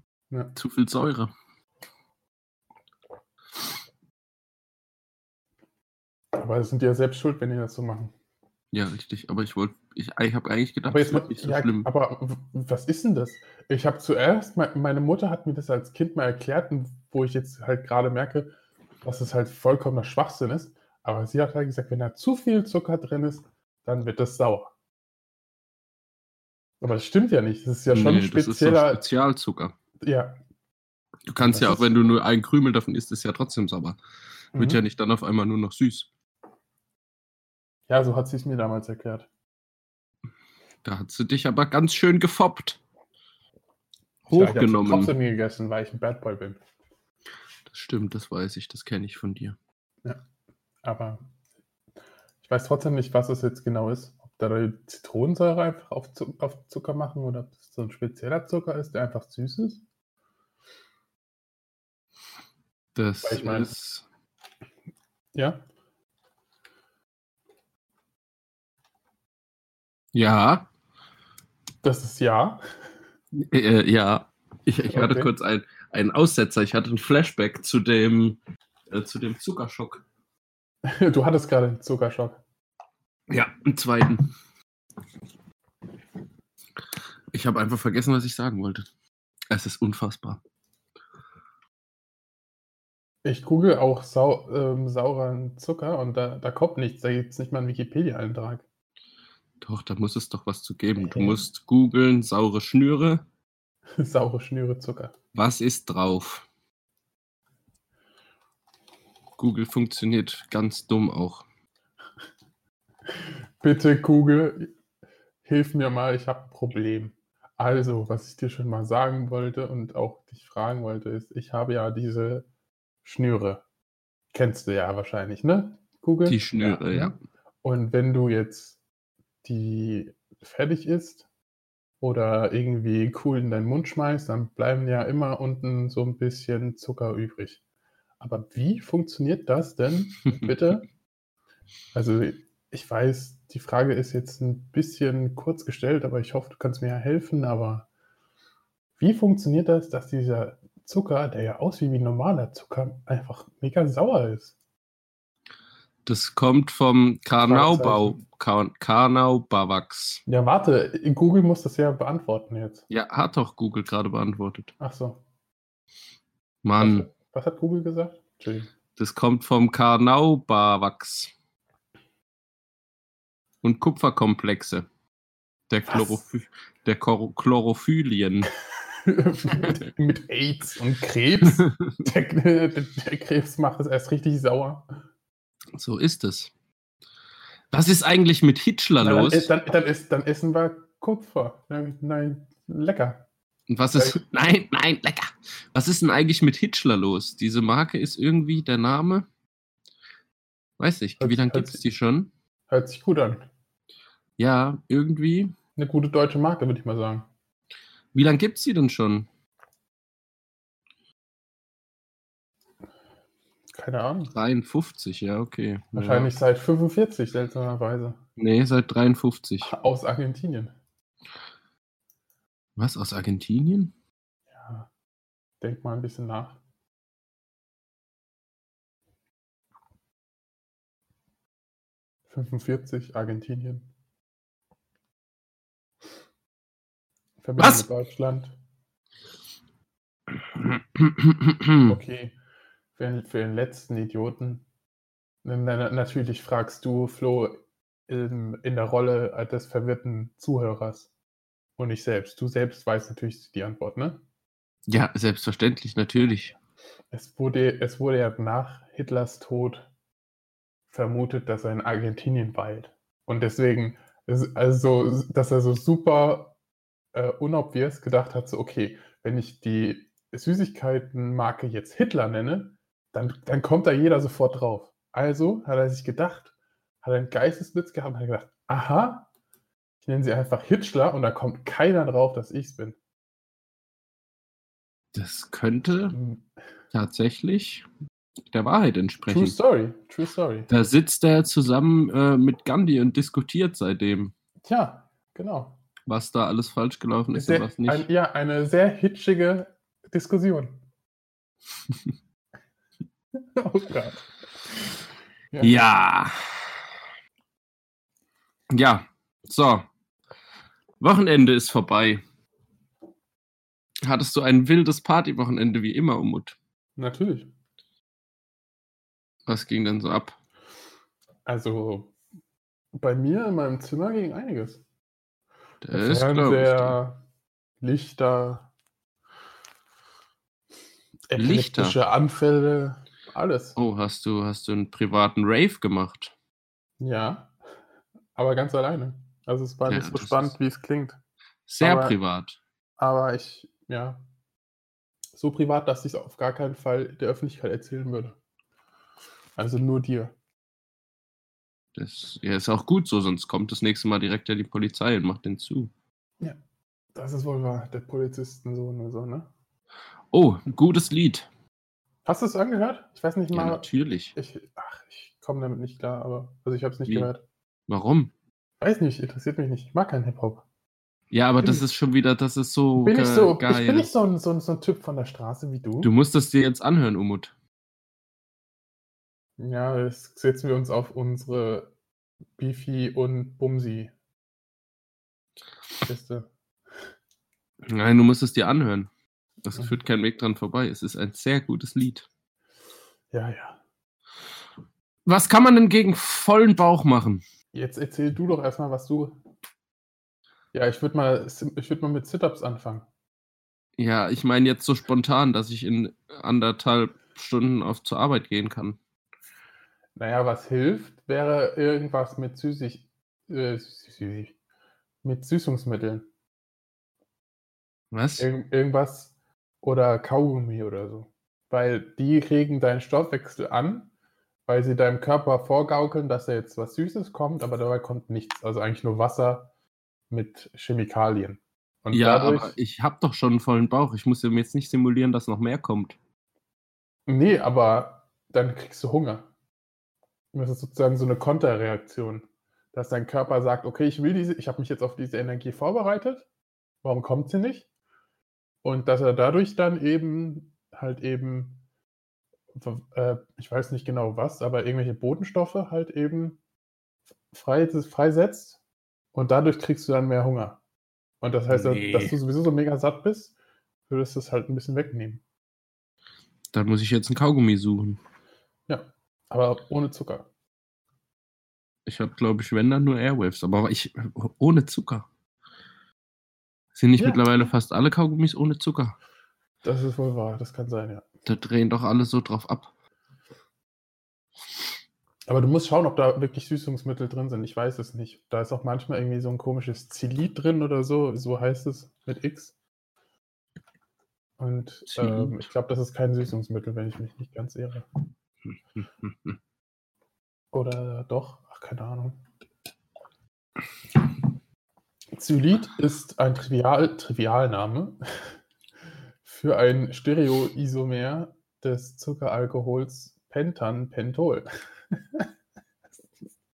Ja. Zu viel Säure. Aber es sind die ja selbst schuld, wenn die das so machen. Ja, richtig. Aber ich wollte, ich, ich habe eigentlich gedacht, Aber, das jetzt, wird nicht so ja, schlimm. aber w- was ist denn das? Ich habe zuerst, me- meine Mutter hat mir das als Kind mal erklärt, und wo ich jetzt halt gerade merke, dass es halt vollkommener Schwachsinn ist. Aber sie hat halt gesagt, wenn da zu viel Zucker drin ist, dann wird das sauer. Aber das stimmt ja nicht. Das ist ja schon Nee, das ist so spezieller. Spezialzucker. ja, Du kannst Das ja ist- auch, wenn du nur einen Krümel davon isst, ist ja trotzdem sauer. Wird mhm. ja nicht dann auf einmal nur noch süß. ja, so hat sie es mir damals erklärt. Da hat sie dich aber ganz schön gefoppt. Ich habe Hochgenommen. trotzdem gegessen, weil ich ein Bad Boy bin. das stimmt, das weiß ich, das kenne ich von dir. Aber ich weiß trotzdem nicht, was es jetzt genau ist. Ob da die Zitronensäure einfach auf, Zu auf Zucker machen oder ob es so ein spezieller Zucker ist, der einfach süß ist. Das Weil ich mein- ist. Ja. Ja, Das ist ja. äh, ja. Ich, ich hatte Okay. kurz ein, einen Aussetzer. Ich hatte einen Flashback zu dem, äh, zu dem Zuckerschock. Du hattest gerade einen Zuckerschock. Ja, einen zweiten. Ich habe einfach vergessen, was ich sagen wollte. Es ist unfassbar. Ich google auch sau ähm, sauren Zucker und da, da kommt nichts. Da gibt es nicht mal einen Wikipedia-Eintrag. Doch, da muss es doch was zu geben. Du Okay. musst googeln, saure Schnüre. Saure Schnüre Zucker. Was ist drauf? Google funktioniert ganz dumm auch. Bitte, Kugel, hilf mir mal, ich habe ein Problem. Also, was ich dir schon mal sagen wollte und auch dich fragen wollte, ist, ich habe ja diese Schnüre. Kennst du ja wahrscheinlich, ne? Kugel? Die Schnüre, ja. Und wenn du jetzt die fertig ist oder irgendwie cool in deinen Mund schmeißt, dann bleiben ja immer unten so ein bisschen Zucker übrig. Aber wie funktioniert das denn, bitte? also ich weiß, die Frage ist jetzt ein bisschen kurz gestellt, aber ich hoffe, du kannst mir ja helfen. Aber wie funktioniert das, dass dieser Zucker, der ja aussieht wie normaler Zucker, einfach mega sauer ist? Das kommt vom Karnaubau, Kar- Karnaubawachs. Ja, warte, Google muss das ja beantworten jetzt. Ja, hat doch Google gerade beantwortet. Ach so. Mann, Was hat Google gesagt? Entschuldigung. das kommt vom Karnaubawachs. Und Kupferkomplexe. Der, Was? Chlorophy der Chor Chlorophylien. mit, mit AIDS und Krebs. Der, der, der Krebs macht es erst richtig sauer. So ist es. Was ist eigentlich mit Hitler Na, los? Dann, ist- dann, dann, ist, dann essen wir Kupfer. Nein, nein lecker. Und was ist. Nein, nein, lecker. Was ist denn eigentlich mit Hitler los? Diese Marke ist irgendwie der Name. Weiß nicht, Hört- wie lange hört gibt es sich- die schon? Hört sich gut an. Ja, irgendwie. Eine gute deutsche Marke, würde ich mal sagen. Wie lange gibt es die denn schon? Keine Ahnung. 53, ja, okay. Wahrscheinlich seit 45, seltsamerweise. Ja. Nee, seit 53. Aus Argentinien. Was, aus Argentinien? Ja. Denk mal ein bisschen nach. »45, Argentinien. Verbindung Was? mit Deutschland. Hm. Okay, für den, für den letzten Idioten. Na, na, natürlich fragst du, Flo, in, in der Rolle äh, des verwirrten Zuhörers und ich selbst. Du selbst weißt natürlich die Antwort, ne? ja, selbstverständlich, natürlich. Es wurde, es wurde ja nach Hitlers Tod vermutet, dass er in Argentinien weilt. Und deswegen, es- also, so- dass er so super äh, unobvious gedacht hat, so, okay, wenn ich die Süßigkeitenmarke jetzt Hitler nenne, dann, dann kommt da jeder sofort drauf. Also hat er sich gedacht, hat er einen Geistesblitz gehabt und hat gedacht, aha, ich nenne sie einfach Hitler und da kommt keiner drauf, dass ich's bin. Das könnte tatsächlich der Wahrheit True entsprechen. story, true story. Da sitzt er zusammen äh, mit Gandhi und diskutiert seitdem, Tja, genau. was da alles falsch gelaufen ist und sehr, was nicht. Ein, ja, eine sehr hitschige Diskussion. oh Gott. Ja. Ja. Ja, so. Wochenende ist vorbei. Hattest du ein wildes Partywochenende wie immer, Umut? Natürlich. Was ging denn so ab? Also bei mir in meinem Zimmer ging einiges. Der glaub Fernseher, Lichter, Lichter? epileptische Anfälle, alles. Oh, hast du, hast du einen privaten Rave gemacht? Ja, aber ganz alleine. Also es war Ja, nicht so das spannend, ist- wie es klingt. Sehr Aber- privat. Aber ich, ja, so privat, dass ich es auf gar keinen Fall der Öffentlichkeit erzählen würde. Also nur dir. Das ja, ist auch gut so, sonst kommt das nächste Mal direkt ja die Polizei und macht den zu. Das ist wohl wahr, der Polizistensohn oder so, ne? Oh, ein gutes Lied. Hast du es angehört? Ich weiß nicht Ja, mal. natürlich. ich ach, ich komme damit nicht klar, aber. Also ich habe es nicht Wie? gehört. Warum? Weiß nicht, interessiert mich nicht. Ich mag keinen Hip-Hop. Ja, aber Bin- das ist schon wieder, das ist so Bin ge- ich so, ich äh, geil. bin nicht so ein, so, ein, so ein Typ von der Straße wie du. Du musst das dir jetzt anhören, Umut. Ja, jetzt setzen wir uns auf unsere Beefy und Bumsi. Liste. Nein, du musst es dir anhören. Das Mhm. führt kein Weg dran vorbei. Es ist ein sehr gutes Lied. Ja, ja. Was kann man denn gegen vollen Bauch machen? Jetzt erzähl du doch erstmal, was du. Ja, ich würde mal, ich würd mal mit Sit-Ups anfangen. Ja, ich meine jetzt so spontan, dass ich in anderthalb Stunden auf zur Arbeit gehen kann. Naja, was hilft, wäre irgendwas mit Süßig äh, mit Süßungsmitteln. Was? Irg irgendwas oder Kaugummi oder so. Weil die regen deinen Stoffwechsel an, weil sie deinem Körper vorgaukeln, dass da jetzt was Süßes kommt, aber dabei kommt nichts. Also eigentlich nur Wasser mit Chemikalien. Und ja, aber ich habe doch schon einen vollen Bauch. Ich muss ihm jetzt nicht simulieren, dass noch mehr kommt. Nee, aber dann kriegst du Hunger. Das ist sozusagen so eine Konterreaktion, dass dein Körper sagt, okay, ich will diese, ich habe mich jetzt auf diese Energie vorbereitet, warum kommt sie nicht? Und dass er dadurch dann eben halt eben, äh, ich weiß nicht genau was, aber irgendwelche Botenstoffe halt eben frei, freisetzt und dadurch kriegst du dann mehr Hunger. Und das heißt, Nee. dass, dass du sowieso so mega satt bist, würdest du es halt ein bisschen wegnehmen. Dann muss ich jetzt einen Kaugummi suchen. Aber ohne Zucker. Ich habe, glaube ich, wenn dann nur Airwaves, aber ich ohne Zucker. Sind nicht Ja. mittlerweile fast alle Kaugummis ohne Zucker? Das ist wohl wahr, das kann sein, ja. Da drehen doch alle so drauf ab. Aber du musst schauen, ob da wirklich Süßungsmittel drin sind. Ich weiß es nicht. Da ist auch manchmal irgendwie so ein komisches Zelit drin oder so. So heißt es mit X. Und Zelit. ähm, ich glaube, das ist kein Süßungsmittel, wenn ich mich nicht ganz irre. Oder doch? Ach, keine Ahnung. Zylit ist ein Trivial Trivialname für ein Stereoisomer des Zuckeralkohols Pentanpenthol.